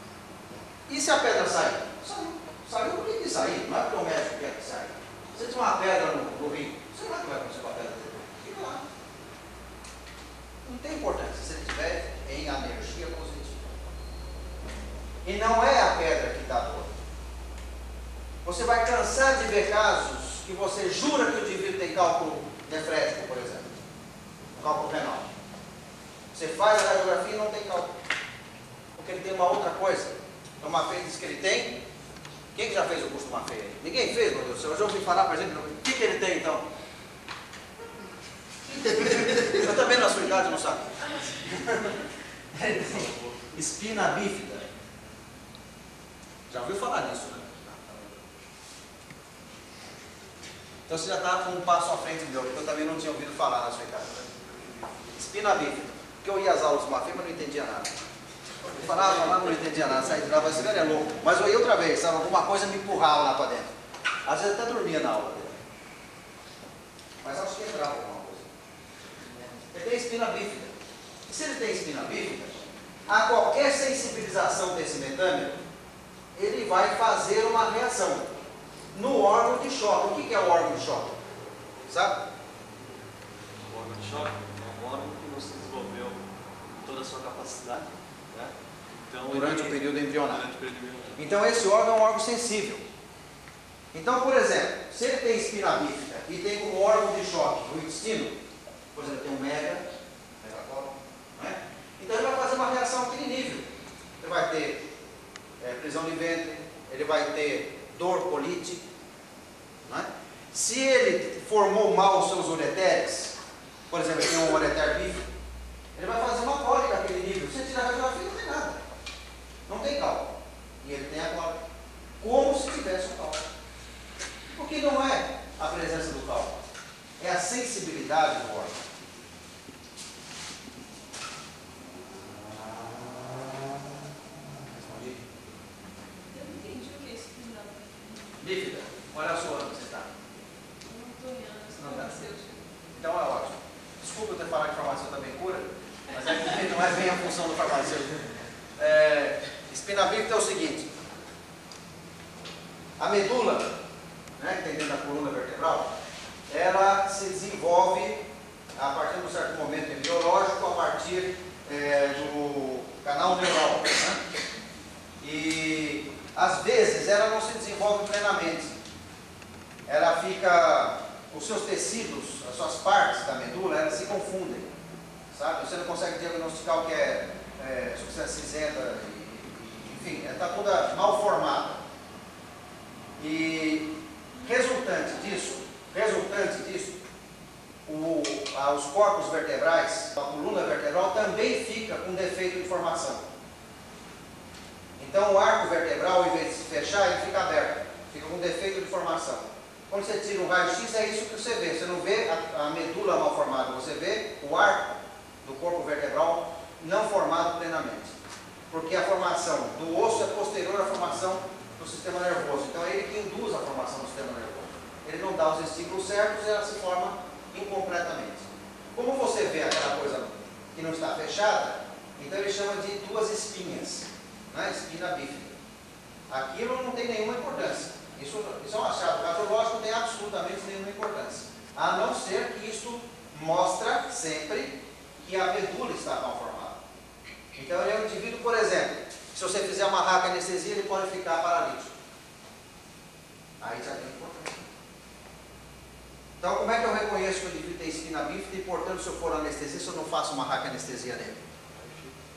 E se a pedra sair? Saiu. Saiu por que sair? Não é porque o médico quer que saia. Se tiver uma pedra no, no rio, sei lá o que vai acontecer com a pedra dele. Fica lá. Não tem importância se ele estiver em energia positiva. E não é a pedra que dá dor. Você vai cansar de ver casos que você jura que o indivíduo tem cálculo nefrético, por exemplo. Cálculo renal. Você faz a radiografia e não tem cálculo. Porque ele tem uma outra coisa. O Mafei diz que ele tem. Quem que já fez o curso do Mafei? Ninguém fez, meu Deus do céu. Eu já ouvi falar para a gente. O que, que ele tem então? Eu também na sua idade não sabe. Espina bífida. Já ouviu falar nisso, né? Então você já está com um passo à frente meu, porque eu também não tinha ouvido falar na sua idade. Espina bífida. Porque eu ia às aulas do Mafei, mas não entendia nada. Eu falava, falava, não entendia nada. Saí de lá, esse cara é louco. Mas eu ia outra vez, sabe? Alguma coisa me empurrava lá para dentro. Às vezes até dormia na aula dele. Mas acho que entrava alguma coisa. Ele tem espina bífida. E se ele tem espina bífida, a qualquer sensibilização desse metâmero, ele vai fazer uma reação no órgão de choque. O que é o órgão de choque? Sabe? O órgão de choque é um órgão que você desenvolveu toda a sua capacidade. Né? Então, Durante ele- o período embrionário. Durante o período embrionário. Então esse órgão é um órgão sensível. Então, por exemplo, se ele tem espina bífida e tem como órgão de choque o intestino, por exemplo, tem um mega, megacolo, não é? Então ele vai fazer uma reação àquele nível. Ele vai ter é, prisão de ventre, ele vai ter dor, colite, não é? Se ele formou mal os seus ureteres, por exemplo, tem um ureter bífido, ele vai fazer uma cólica àquele nível. Se ele tirar a radiografia, não tem nada. Não tem cálculo. E ele tem a cólica. Como se tivesse um cálculo. Porque não é a presença do cálculo. É a sensibilidade do órgão. Respondi? Eu não entendi o que é isso que não. Qual é a sua ano que você está? Não dá. farmacêutico. Então é ótimo. Desculpa eu ter falado que farmácia também cura, mas é porque não é bem a função do farmacêutico. É, espina bífida é o seguinte: a medula, né, que tem dentro da coluna vertebral, ela se desenvolve a partir de um certo momento embriológico, a partir é, do canal neural. Né? E às vezes ela não se desenvolve plenamente. Ela fica, os seus tecidos, as suas partes da medula, elas se confundem, sabe? Você não consegue diagnosticar o que é, é substância cinzenta, enfim, está toda mal formada. E resultante disso, resultante disso, o- a- os corpos vertebrais, a coluna vertebral também fica com defeito de formação. Então o arco vertebral, em vez de se fechar, ele fica aberto, fica com defeito de formação. Quando você tira um raio-x, é isso que você vê. Você não vê a, a medula mal formada, você vê o arco do corpo vertebral não formado plenamente. Porque a formação do osso é posterior à formação do sistema nervoso. Então é ele que induz a formação do sistema nervoso. Ele não dá os estímulos certos e ela se forma incompletamente. Como você vê aquela coisa que não está fechada, então ele chama de duas espinhas, né? espina bífida. Aquilo não tem nenhuma importância. Isso, isso é um achado radiológico, não tem absolutamente nenhuma importância. A não ser que isso mostra sempre que a medula está mal formada. Então ele é um indivíduo, por exemplo, se você fizer uma raca anestesia, ele pode ficar paralítico. Aí já tem importância. Então, como é que eu reconheço que o indivíduo tem espina bífida e, portanto, se eu for anestesista, eu não faço uma raca anestesia nele?